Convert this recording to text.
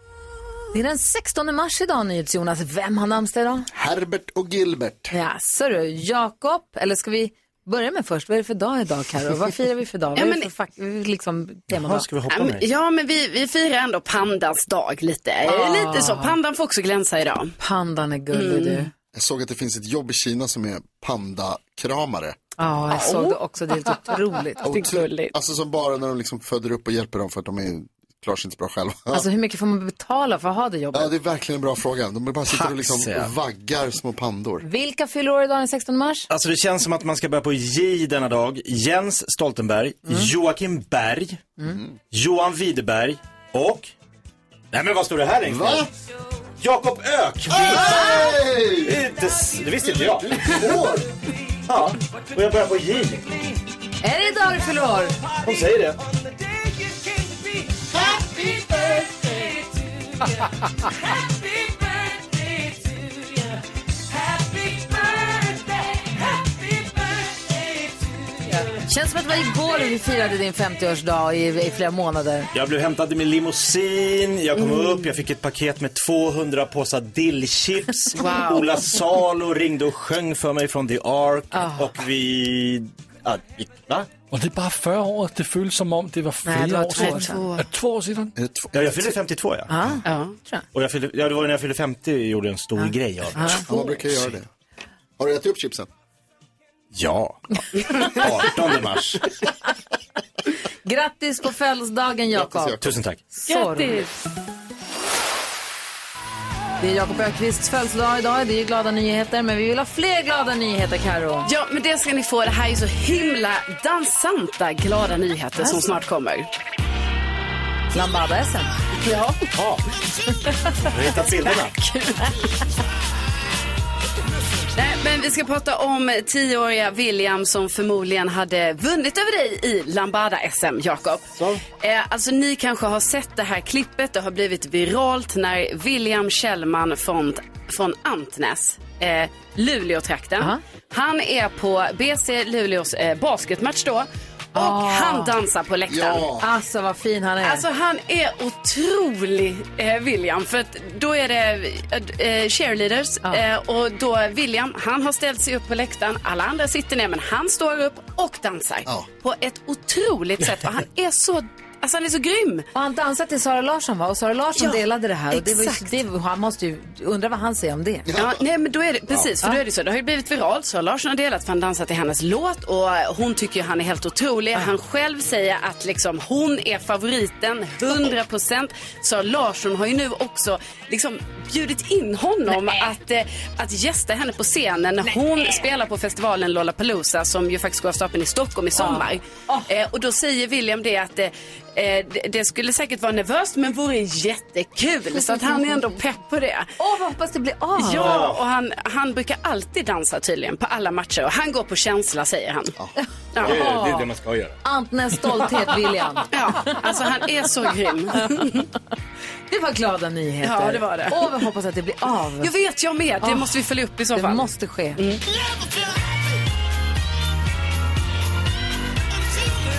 Det är den 16 mars idag, NyhetsJonas. Vem har namnsdag idag? Herbert och Gilbert. Ja, så du, Jakob, eller ska vi börja med först, vad är det för dag idag Karo? Vad firar vi för dag? Ja, vad är men det för fack- liksom, temadag? Jaha, ska vi hoppa Ja, men- med? Ja, men vi, vi firar ändå pandans dag lite. Eh, Ah. Lite så. Pandan får också glänsa idag. Mm. Pandan är gullig du. Jag såg att det finns ett jobb i Kina som är pandakramare. Ja, jag såg det också, det är helt otroligt. Det är gulligt. Alltså som bara när de liksom föder upp och hjälper dem för att de är, klarar sig inte så bra själva. Alltså hur mycket får man betala för att ha det jobbet? Ja, det är verkligen en bra fråga. De bara sitter och liksom Tack, säger jag. vaggar små pandor. Vilka fyller år idag den 16 mars? Alltså det känns som att man ska börja på J denna dag. Jens Stoltenberg, Joakim Berg, Johan Widerberg och... Nej men vad står det här längst ner? Va? Jakob Ökvist! Hej! Det är inte s- Det visste inte jag. Vår! Ja. Och jag börjar på J. Är det idag du fyller år? Hon säger det. Känns som att det var igår vi firade din 50-årsdag i, i flera månader. Jag blev hämtad i min limousin, jag kom upp, jag fick ett paket med 200 påsar dillchips. Ola Salo ringde och sjöng för mig från The Ark. Och vi... Ja, vi- va? Och det är bara 40 år, det føles som om det var flere det var år siden. 32 Er det to år siden? Är det två- Eh, Ja, jag fyllde 52 ja. Ja. Och jag fyllde, ja, det var ju när jag fyllde 50 jag gjorde en stor grej av det. Ja, man brukar göra det. Har du ätit upp chipsen? Ja. 18 mars. Grattis på födelsedagen Jakob! Jakob. Tusen tack. Grattis! Det är Jakob Ökvists födelsedag idag. Det är ju glada nyheter, men vi vill ha fler glada nyheter, Karo. ja, men det ska ni få. Det här är så himla dansanta, glada nyheter som snart kommer. Alltså. Lambada SM. Ja. Ja. Jag har hittat bilderna. Nej, men vi ska prata om tioåriga William som förmodligen hade vunnit över dig i Lambada-SM, Jakob. Eh, alltså, ni kanske har sett det här klippet. Det har blivit viralt när William Kjellman från, från Antnäs, eh, Luleåtrakten, Aha. han är på BC Luleås eh, basketmatch då. Och han dansar på läktaren. Ja. Alltså, vad fin han är. Alltså han är otrolig eh, William för att då är det eh, eh, cheerleaders Ja. eh, och då William han har ställt sig upp på läktaren, alla andra sitter ner men han står upp och dansar Ja. på ett otroligt sätt och han är så, alltså han är så grym. och han dansade till Sara Larsson, va? Och Sara Larsson Ja, delade det här. Och det var ju, exakt. det, var- han måste ju undra vad han säger om det. Ja, nej men då är det, precis, för då är det så. Det har ju blivit viralt så Larsson har delat för han dansar till hennes låt och eh, hon tycker ju han är helt otrolig. Han själv säger att liksom hon är favoriten, 100%. Så Larsson har ju nu också liksom bjudit in honom att, eh, att gästa henne på scenen när hon spelar på festivalen Lollapalooza som ju faktiskt går av stapeln i Stockholm i sommar. Eh, och då säger William det att eh, eh, det- det skulle säkert vara nervöst men vore jättekul. Så att han är ändå pepp på det. Åh, vad hoppas det blir av! Ja, och han, han brukar alltid dansa tydligen på alla matcher och han går på känsla säger han. Det är, det är det man ska göra. Antnäs stolthet, William. Ja, alltså han är så grym. Det var glada nyheter. Ja, det var det. Åh, vad hoppas att det blir av. Jag vet, jag med. Det måste vi följa upp i så Det fall. Mm. måste ske.